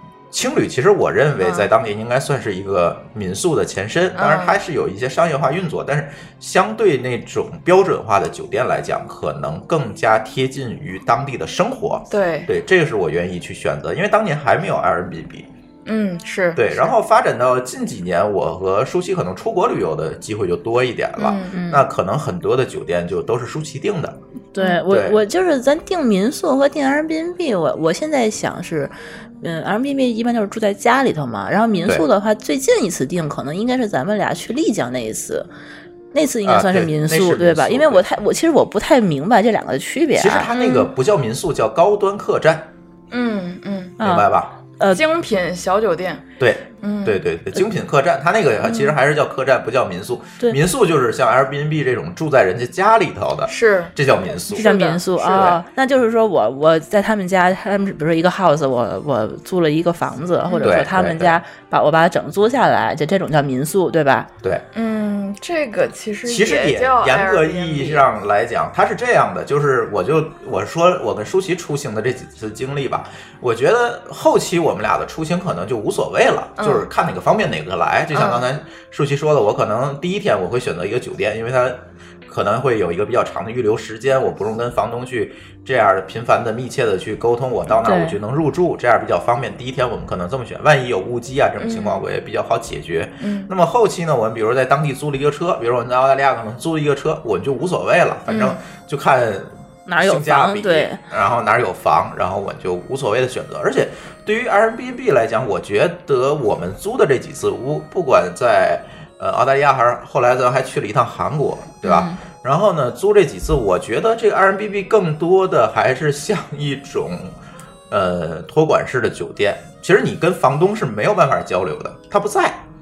青旅其实我认为嗯在当年应该算是一个民宿的前身，嗯当然它是有一些商业化运作，但是相对那种标准化的酒店来讲，可能更加贴近于当地的生活。对，对，这个是我愿意去选择，因为当年还没有 Airbnb。嗯，是对，然后发展到近几年，我和舒淇可能出国旅游的机会就多一点了。嗯嗯，那可能很多的酒店就都是舒淇订的，对我对我就是咱订民宿和订 Airbnb，我我现在想是，嗯，Airbnb 一般就是住在家里头嘛，然后民对宿的话，最近一次订可能应该是咱们俩去丽江那一次。那次应该啊算是对民那宿，是民吧？宿因为我对太我其实我不太明白这两个的区别、啊。其实它那个不叫民宿，叫高端客栈，嗯嗯，明白吧？呃精品小酒店，对，嗯，对对对，精品客栈，它那个其实还是叫客栈，不叫民宿。对民宿就是像 Airbnb 这种住在人家家里头的，是，这叫民宿这。叫是的民宿是啊、那就是说我我在他们家，他们比如说一个 house，我我租了一个房子，或者说对他们对家把我把它整租下来，就这种叫民宿，对吧？对，嗯，这个其实其实也叫严格 Airbnb 意义，上来讲，它是这样的，就是我就我说我跟舒淇出行的这几次经历吧，我觉得后期我们俩的出行可能就无所谓了，嗯就是看哪个方便哪个来。就像刚才舒淇说的，我可能第一天我会选择一个酒店，因为它可能会有一个比较长的预留时间，我不用跟房东去这样频繁的、密切的去沟通，我到哪儿我对就能入住，这样比较方便。第一天我们可能这么选，万一有误机啊这种情况，我也比较好解决。嗯那么后期呢，我们比如在当地租了一个车，比如我们在澳大利亚可能租了一个车，我们就无所谓了，反正嗯就看哪儿有性价房比，对，然后哪儿有房，然后我就无所谓的选择。而且对于 Airbnb 来讲，我觉得我们租的这几次屋，不管在呃澳大利亚还是后来咱还去了一趟韩国，对吧？嗯然后呢，租这几次，我觉得这个 Airbnb 更多的还是像一种呃托管式的酒店。其实你跟房东是没有办法交流的，他不在。